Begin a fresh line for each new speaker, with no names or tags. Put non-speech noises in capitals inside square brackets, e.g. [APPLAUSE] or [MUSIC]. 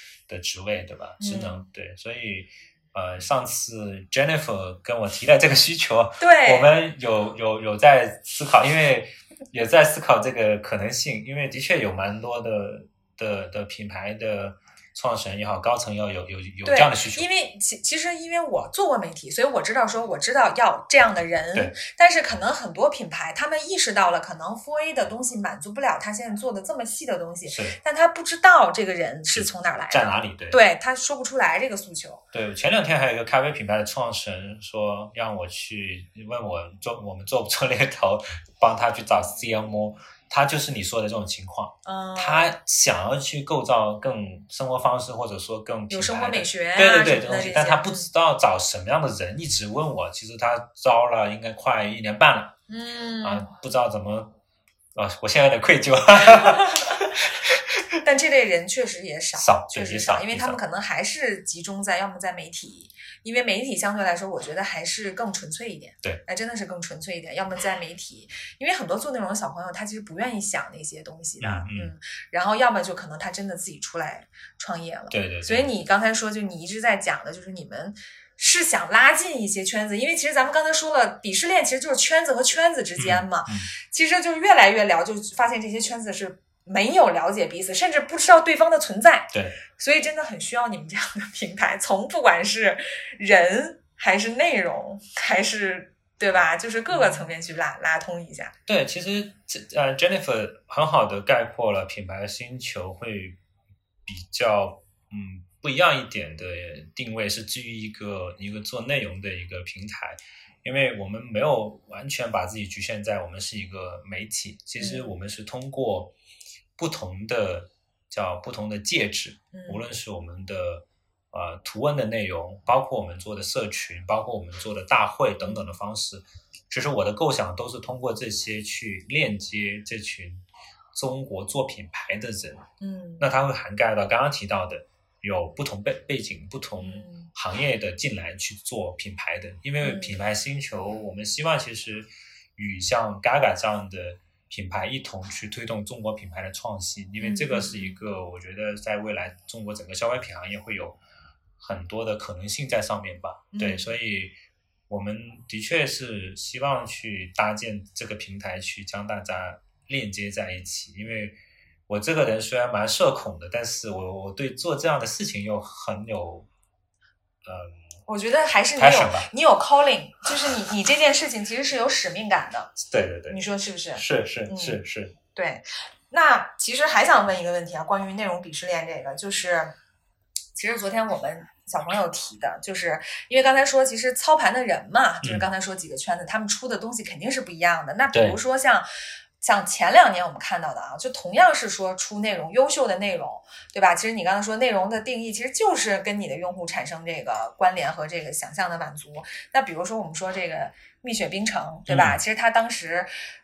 的职位，对吧？职能、对，所以。呃，上次 Jennifer 跟我提了这个需求，
对，
我们有有有在思考，因为 [LAUGHS] 也在思考这个可能性，因为的确有蛮多的的的品牌的创始人也好，高层要有有有
对，
这样的需求
因，为其其实因为我做过媒体，所以我知道说我知道要这样的人
对，
但是可能很多品牌他们意识到了，可能 Four A 的东西满足不了他现在做的这么细的东西，
是
但他不知道这个人是从哪儿来的，
在哪里？对
对他说不出来这个诉求。
对前两天还有一个咖啡品牌的创始人说让我去问我做我们做不做猎头，帮他去找 CMO，他就是你说的这种情况，
嗯，
他想要去构造更生活方式或者说更品
有
牌
生活
的
美学啊
对对
什
对，这
么
东
的
西
些，
但他不知道找什么样的人，一直问我。其实他招了应该快一年半了、
嗯，
啊，不知道怎么啊，我现在有点愧疚。 [LAUGHS]
但这类人确实也少，
少
确
对
实
也
少，
少
因为
也
他们
少
可能还是集中在要么在媒体，因为媒体相对来说，我觉得还是更纯粹一点。
对，
哎，真的是更纯粹一点，要么在媒体，因为很多做内容的小朋友他其实不愿意想那些东西的，
嗯嗯
然后要么就可能他真的自己出来创业了。
对对对，
所以你刚才说，就你一直在讲的，就是你们是想拉近一些圈子，因为其实咱们刚才说了，鄙视链其实就是圈子和圈子之间嘛，
嗯嗯
其实就是越来越聊，就发现这些圈子是没有了解彼此，甚至不知道对方的存在，
对
所以真的很需要你们这样的平台，从不管是人还是内容，还是对吧，就是各
嗯
个层面去拉拉通一下。
对，其实这呃，Jennifer 很好的概括了品牌星球会比较嗯不一样一点的定位，是基于一个一个做内容的一个平台，因为我们没有完全把自己局限在我们是一个媒体，其实
嗯
我们是通过不同的叫不同的介质，
嗯，
无论是我们的呃图文的内容，包括我们做的社群，包括我们做的大会等等的方式，其实我的构想都是通过这些去链接这群中国做品牌的人。
嗯，
那它会涵盖到刚刚提到的有不同背背景、不同
嗯
行业的进来去做品牌的，因为
嗯
品牌星球，我们希望其实与像 Gaga 这样的品牌一同去推动中国品牌的创新，因为这个是一个我觉得在未来中国整个消费品行业会有很多的可能性在上面吧。对，
嗯
所以。我们的确是希望去搭建这个平台，去将大家链接在一起。因为我这个人虽然蛮社恐的，但是我我对做这样的事情又很有，嗯，
我觉得还是你
passion
有
吧
你有 calling，就是你你这件事情其实是有使命感的，
对对对
你，说是不是？
是是
嗯
是是，
对，那其实还想问一个问题啊，关于内容鄙视链这个，就是其实昨天我们小朋友提的，就是因为刚才说，其实操盘的人嘛，就是刚才说几个圈子，他们出的东西肯定是不一样的。那比如
嗯对
说像。像前两年我们看到的啊，就同样是说出内容优秀的内容，对吧？其实你刚才说内容的定义，其实就是跟你的用户产生这个关联和这个想象的满足。那比如说我们说这个蜜雪冰城，对吧？
嗯
其实它当时，